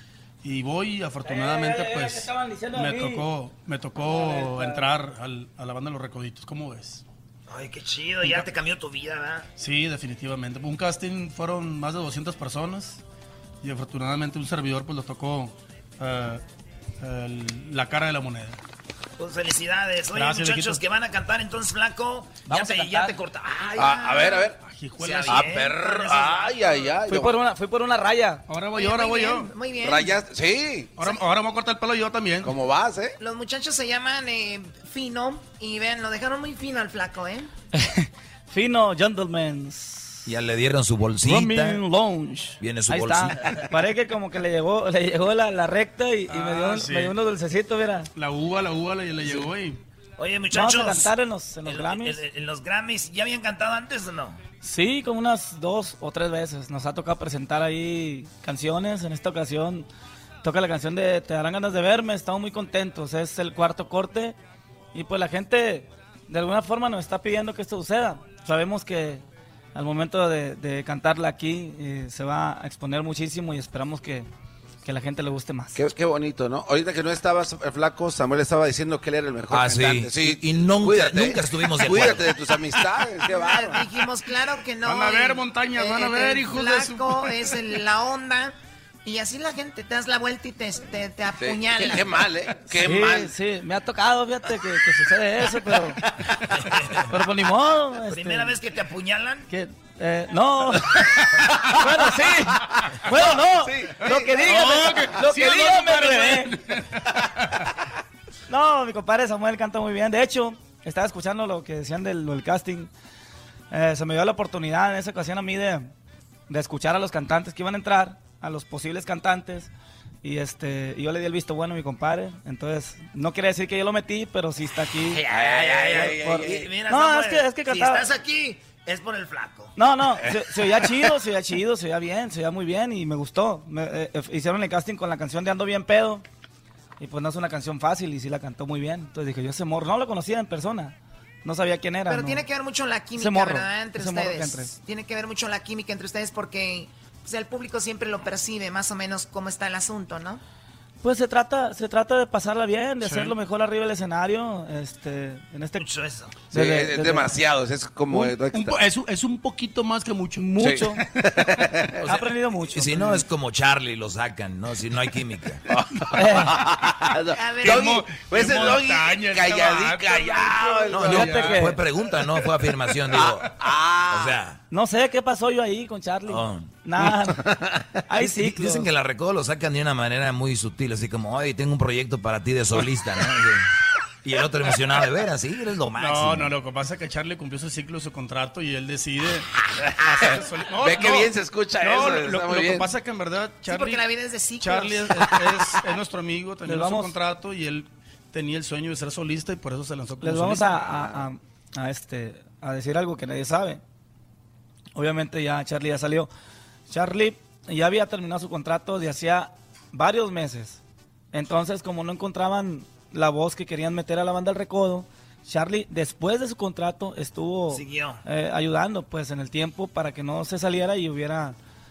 Y voy, y afortunadamente, Eh, eh, eh, ¿qué pues, estaban diciendo me de mí? tocó, me A tocó ver, entrar al- a la Banda de los Recoditos. ¿Cómo ves? Ay, qué chido, ya te cambió tu vida, ¿verdad? Sí, definitivamente. Un casting fueron más de 200 personas y afortunadamente un servidor pues lo tocó eh, el- la cara de la moneda. Pues felicidades. Oye, Gracias, muchachos viejito. que van a cantar entonces, Flaco. Vamos a ya, te, ya cantar. te corta. Ay, Ah, a ver, a ver. Se Ah, avientan perro. esas- Ay, ay, ay. Fui por una, fui por una raya. Ahora voy yo, ahora voy yo. Muy bien. Rayas- sí. Ahora, ahora me voy a cortar el pelo yo también. ¿Cómo vas, eh? Los muchachos se llaman eh, Fino y vean, lo dejaron muy fino al flaco, ¿eh? Fino, gentlemen. Ya le dieron su bolsita. Roaming Lounge. Viene su Ahí bolsita. está. Parece que como que le llegó, le llegó la, la recta y, y me, dio, Ah, sí. me dio unos dulcecitos, mira. La uva, la uva le, le llegó ahí. Oye, muchachos. Vamos a cantar en los, en los en- Grammys. en- en los Grammys. ¿Ya habían cantado antes o no? Sí, como unas dos o tres veces. Nos ha tocado presentar ahí canciones. En esta ocasión toca la canción de Te darán ganas de verme. Estamos muy contentos. Es el cuarto corte. Y pues la gente de alguna forma nos está pidiendo que esto suceda. Sabemos que al momento de, de cantarla aquí eh, se va a exponer muchísimo y esperamos que, que la gente le guste más. Qué, qué bonito, ¿no? Ahorita que no estabas eh, flaco, Samuel estaba diciendo que él era el mejor Ah, sí. cantante. Y- y nunca- Cuídate, nunca ¿eh? estuvimos de Cuídate acuerdo. de tus amistades, qué bárbaro. Dijimos, claro que no. Van a el- eh, ver, montañas, van a ver, el hijos de su- flaco es el- la onda. Y así la gente te das la vuelta y te, te, te apuñala. Qué mal, ¿eh? Qué sí, mal. Sí, me ha tocado, fíjate, que, que sucede eso, pero. Pero pues ni modo. este, Primera vez que te apuñalan. que, eh, no. bueno, sí. Bueno, no. lo que digan, No, me- que- lo sí que o no, digan, me compadre, enredé. No, mi compadre Samuel canta muy bien. De hecho, estaba escuchando lo que decían del, lo del casting. Eh, se me dio la oportunidad en esa ocasión a mí de, de escuchar a los cantantes que iban a entrar, a los posibles cantantes. Y este, y yo le di el visto bueno a mi compadre. Entonces, no quiere decir que yo lo metí, pero sí está aquí. Ay, ay, ay, ay, Por- ay, ay. Mira, no, Samuel, es que, es que Si cantaba. estás aquí, es por el flaco. No, no, se, se oía chido, se oía chido, se oía bien, se oía muy bien y me gustó. Me, eh, eh, hicieron el casting con la canción de Ando Bien Pedo y pues no es una canción fácil y sí la cantó muy bien. Entonces dije, yo ese morro, no lo conocía en persona, no sabía quién era. Pero no. tiene que ver mucho la química, Ese morro, ¿verdad? Entre ese morro que ustedes. Tiene que ver mucho la química entre ustedes porque pues, el público siempre lo percibe más o menos cómo está el asunto, ¿no? Pues se trata, se trata de pasarla bien, de Sí. hacer lo mejor arriba del escenario, este, en este... Mucho eso. Sí, es demasiado, es como... Un- extra. Es, un- es un poquito más que mucho. Mucho. O sea, ha aprendido mucho. Y si no, es como Charlie, lo sacan, ¿no? Si no hay química. Eh. Doggy, pues el Doggy, calladí, callado. No, el no, Doggy. fue pregunta, no fue afirmación, digo. Ah, O sea, No sé qué pasó yo ahí con Charlie. Oh. Nada. Hay Dicen- ciclos. Dicen que la recodo lo sacan de una manera muy sutil, así como, oye, tengo un proyecto para ti de solista, ¿no? Así. Y el otro emocionado de ver, así, eres lo máximo. No, no, lo que pasa es que Charlie cumplió su ciclo, su contrato y él decide. Ve qué bien se escucha eso, lo- está Lo, muy lo que bien. pasa es que en verdad Charlie. porque la vida es de ciclos. Charlie es, es- es nuestro amigo, Les tenía su vamos- contrato y él tenía el sueño de ser solista y por eso se lanzó como Les vamos solista. a, a- a- a, este, a decir algo que nadie sabe. Obviamente ya Charlie ya salió. Charlie ya había terminado su contrato de hacía varios meses. Entonces, como no encontraban la voz que querían meter a la banda al recodo, Charlie, después de su contrato, estuvo Siguió. eh, ayudando pues en el tiempo para que no se saliera y hubiera